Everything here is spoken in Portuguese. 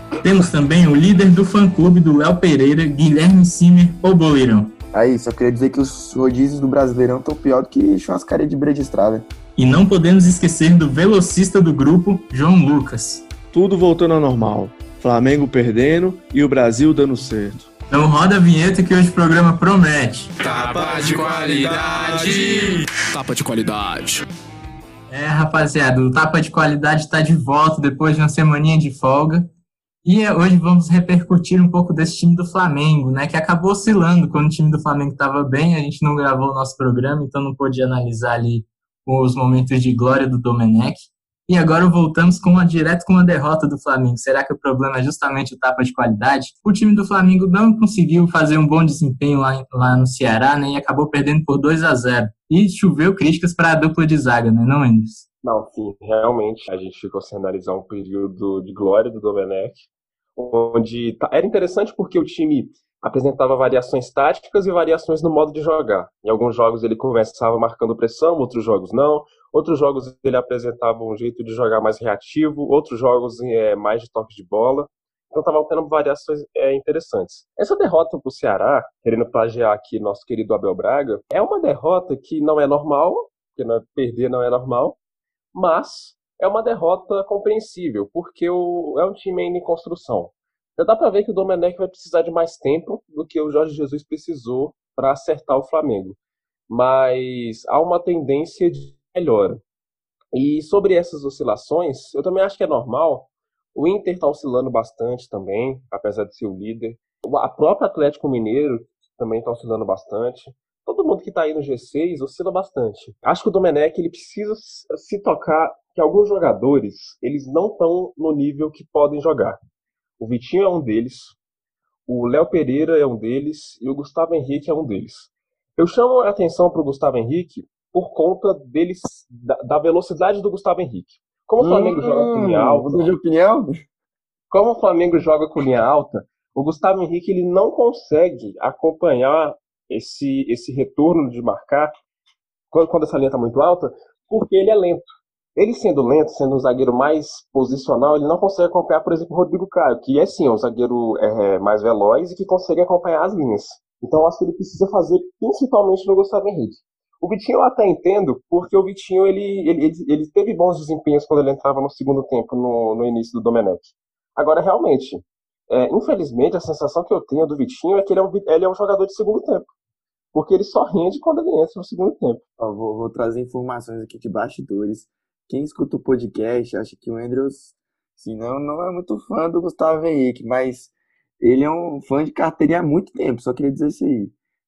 Temos também o líder do fã-clube do Léo Pereira, Guilherme Simer, o Boleirão. Aí, só queria dizer que os rodízios do Brasileirão estão pior do que churrascaria de beira de estrada. E não podemos esquecer do velocista do grupo, João Lucas. Tudo voltando ao normal. Flamengo perdendo e o Brasil dando certo. Então roda a vinheta que hoje o programa promete. Tapa de qualidade! Tapa de qualidade. É, rapaziada, o Tapa de Qualidade está de volta depois de uma semaninha de folga. E hoje vamos repercutir um pouco desse time do Flamengo, né? Que acabou oscilando quando o time do Flamengo estava bem. A gente não gravou o nosso programa, então não pôde analisar ali os momentos de glória do Domenech. E agora voltamos com uma direto com a derrota do Flamengo. Será que o problema é justamente o tapa de qualidade? O time do Flamengo não conseguiu fazer um bom desempenho lá, lá no Ceará, né? E acabou perdendo por 2 a 0 E choveu críticas para a dupla de zaga, né, não, Andres? Não, sim, realmente a gente ficou sem analisar um período de glória do Domenech onde era interessante porque o time apresentava variações táticas e variações no modo de jogar. Em alguns jogos ele começava marcando pressão, outros jogos não. Outros jogos ele apresentava um jeito de jogar mais reativo, outros jogos é, mais de toque de bola. Então estava tendo variações é, interessantes. Essa derrota para o Ceará, querendo plagiar aqui nosso querido Abel Braga, é uma derrota que não é normal, porque não, é, perder não é normal, mas é uma derrota compreensível, porque o, é um time ainda em construção. Já dá para ver que o Domenech vai precisar de mais tempo do que o Jorge Jesus precisou para acertar o Flamengo. Mas há uma tendência de melhora. E sobre essas oscilações, eu também acho que é normal. O Inter está oscilando bastante também, apesar de ser o líder. A própria Atlético Mineiro também está oscilando bastante todo mundo que está aí no G6 oscila bastante. Acho que o Domenech ele precisa se tocar que alguns jogadores eles não estão no nível que podem jogar. O Vitinho é um deles, o Léo Pereira é um deles e o Gustavo Henrique é um deles. Eu chamo a atenção para o Gustavo Henrique por conta deles da, da, velocidade do Gustavo Henrique. Como o Flamengo hum, joga com linha alta, de opinião? Como o Flamengo joga com linha alta, o Gustavo Henrique ele não consegue acompanhar esse, esse retorno de marcar quando, quando essa linha está muito alta, porque ele é lento. Ele sendo lento, sendo um zagueiro mais posicional, ele não consegue acompanhar, por exemplo, o Rodrigo Caio, que é sim um zagueiro é, mais veloz e que consegue acompanhar as linhas. Então acho que ele precisa fazer principalmente no Gustavo Henrique. O Vitinho eu até entendo, porque o Vitinho ele, ele, ele teve bons desempenhos quando ele entrava no segundo tempo, no, no início do Domenech. Agora, realmente, é, infelizmente, a sensação que eu tenho do Vitinho é que ele é, um, ele é um jogador de segundo tempo porque ele só rende quando ele entra no segundo tempo. Ó, vou, vou, trazer informações aqui de bastidores. Quem escuta o podcast acha que o Andrews, se não, não é muito fã do Gustavo Henrique, mas ele é um fã de carteirinha há muito tempo, só queria dizer isso aí.